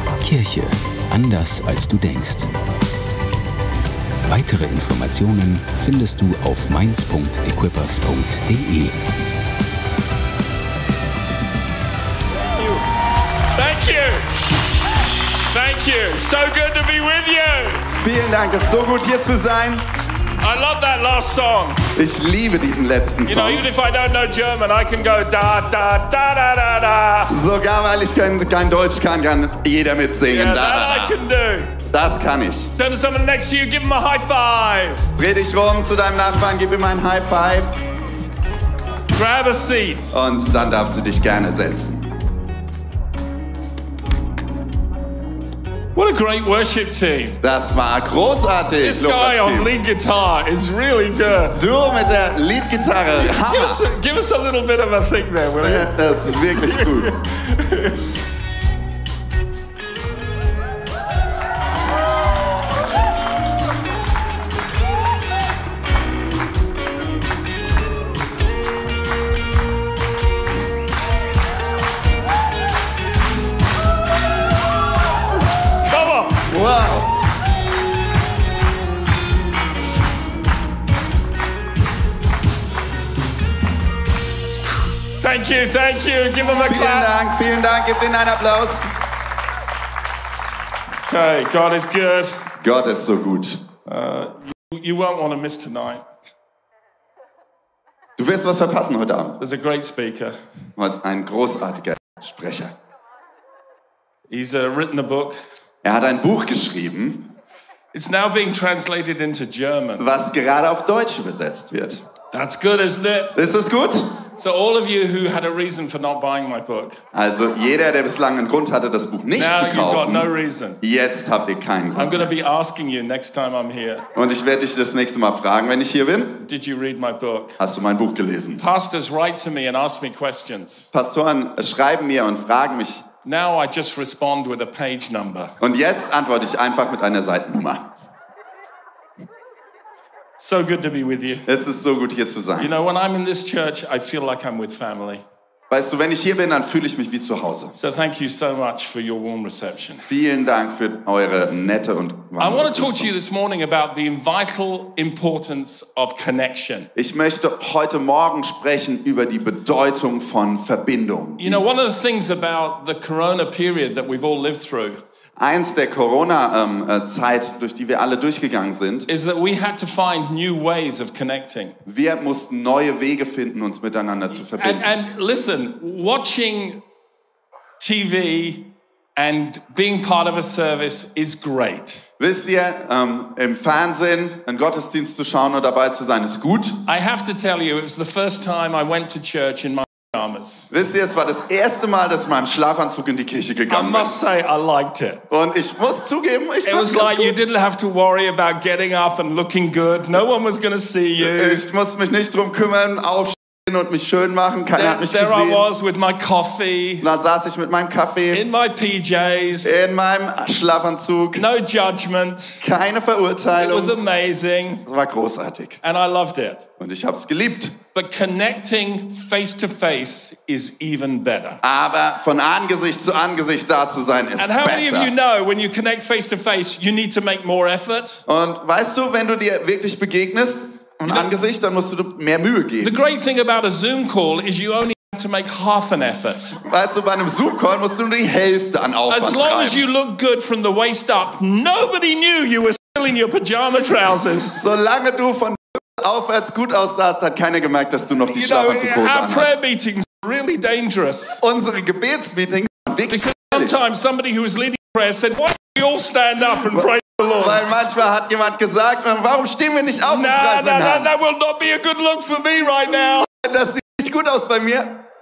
Kirche anders als du denkst. Weitere Informationen findest du auf mainz.equippers.de. Thank you. Thank you. So good to be with you. Vielen Dank, es ist so gut hier zu sein. I love that last song. Ich liebe diesen letzten You know, Song. even if I don't know German, I can go da da da da da da. Sogar weil ich kein, kein Deutsch kann, kann jeder mitsingen. Yeah, Da, that I da, can do. da. Das kann ich. Turn to someone next to you, give them a high five. Dreh dich rum zu deinem Nachbarn, gib ihm einen High Five Grab a seat. und dann darfst du dich gerne setzen. What a great worship team. Das war This großartig, guy on Lukas. lead guitar is really good. Du mit der Leadgitarre. Give us, Hammer. a, give us a little bit of a thing there, will you? Das ist wirklich gut. Come on. Wow. Thank you, thank you. Give them a Vielen clap. Dank, vielen Dank. Gib ihnen einen Applaus. Okay, God is good. Gott ist so gut. You won't want to miss tonight. Du wirst was verpassen heute Abend. There's a great speaker. Heute ein großartiger Sprecher. He's uh, written a book. Er hat ein Buch geschrieben, It's now being translated into German. was gerade auf Deutsch übersetzt wird. That's good, isn't it? Ist es gut? So, all of you who had a reason for not buying my book, Also jeder, der bislang einen Grund hatte, das Buch nicht now zu you've got kaufen, no reason. jetzt habt ihr keinen I'm Grund. going to be asking you next time I'm here, Und ich werde dich das nächste Mal fragen, wenn ich hier bin. did you read my book? Hast du mein Buch gelesen? Pastors write to me and ask me questions. Pastoren schreiben mir und fragen mich. Now I just respond with a page number. Und jetzt antworte ich einfach mit einer Seitennummer. So good to be with you. Es ist so gut, hier zu You sein. know, when I'm in this church, I feel like I'm with family. Weißt du, wenn ich hier bin, dann fühle ich mich wie zu Hause. So, thank you so much for your warm reception. Vielen Dank für eure nette und warme I want to talk to Begrüßung. you this morning about the vital importance of connection. Ich möchte heute Morgen sprechen über die Bedeutung von Verbindung. You know, one of the things about the corona period that we've all lived through Eins der Corona-Zeit, durch die wir alle durchgegangen sind, is that we had to find new ways of connecting. wir mussten neue Wege finden, uns miteinander zu And, verbinden. and listen, watching TV and being part of a service is great. Wisst ihr, ähm, im Fernsehen einen Gottesdienst zu schauen und dabei zu sein, ist gut. I have to tell you, it was the first time I went to church in my pajamas. Wisst ihr, es war das erste Mal, dass ich in meinem Schlafanzug in die Kirche I gegangen bin. must say, I liked it. Und ich muss zugeben, ich It was fand's like ganz you gut. didn't have to worry about getting up and looking good. No one was going to see you. Ich muss mich nicht drum kümmern, aufstehen und mich schön machen. Keiner There, hat mich there I gesehen. was with my coffee, Und dann saß ich mit meinem Kaffee in my PJs. in meinem Schlafanzug. No judgment. Keine It Verurteilung. was Es amazing. war großartig. And I loved it. Und ich hab's geliebt. But connecting face to face is even better. Aber von Angesicht zu Angesicht da zu sein, ist And how many of besser. you know when you connect face to face, you need to make more effort? Und weißt du, wenn du dir wirklich begegnest, von Angesicht, dann musst du mehr Mühe The geben. great thing about a Zoom call is you only have to make half an effort. Weißt du, bei einem Zoom-Call musst du nur die Hälfte an As Aufwand long as treiben. you look good from the waist up, nobody knew you were still in your pajama trousers. Solange du von aufwärts gut aussahst, hat keiner gemerkt, dass du noch die You know, Schlafanzughose our prayer anhast. meetings are really dangerous. Unsere Gebetsmeetings waren wirklich gefährlich. Sometimes somebody who was leading prayer said, Why don't we all stand up and praise the Lord? Weil manchmal hat jemand gesagt, warum stehen wir nicht auf? und No, reißen no, den no, Hahn?" that will not be a good look for me right now. Das sieht nicht gut aus bei mir.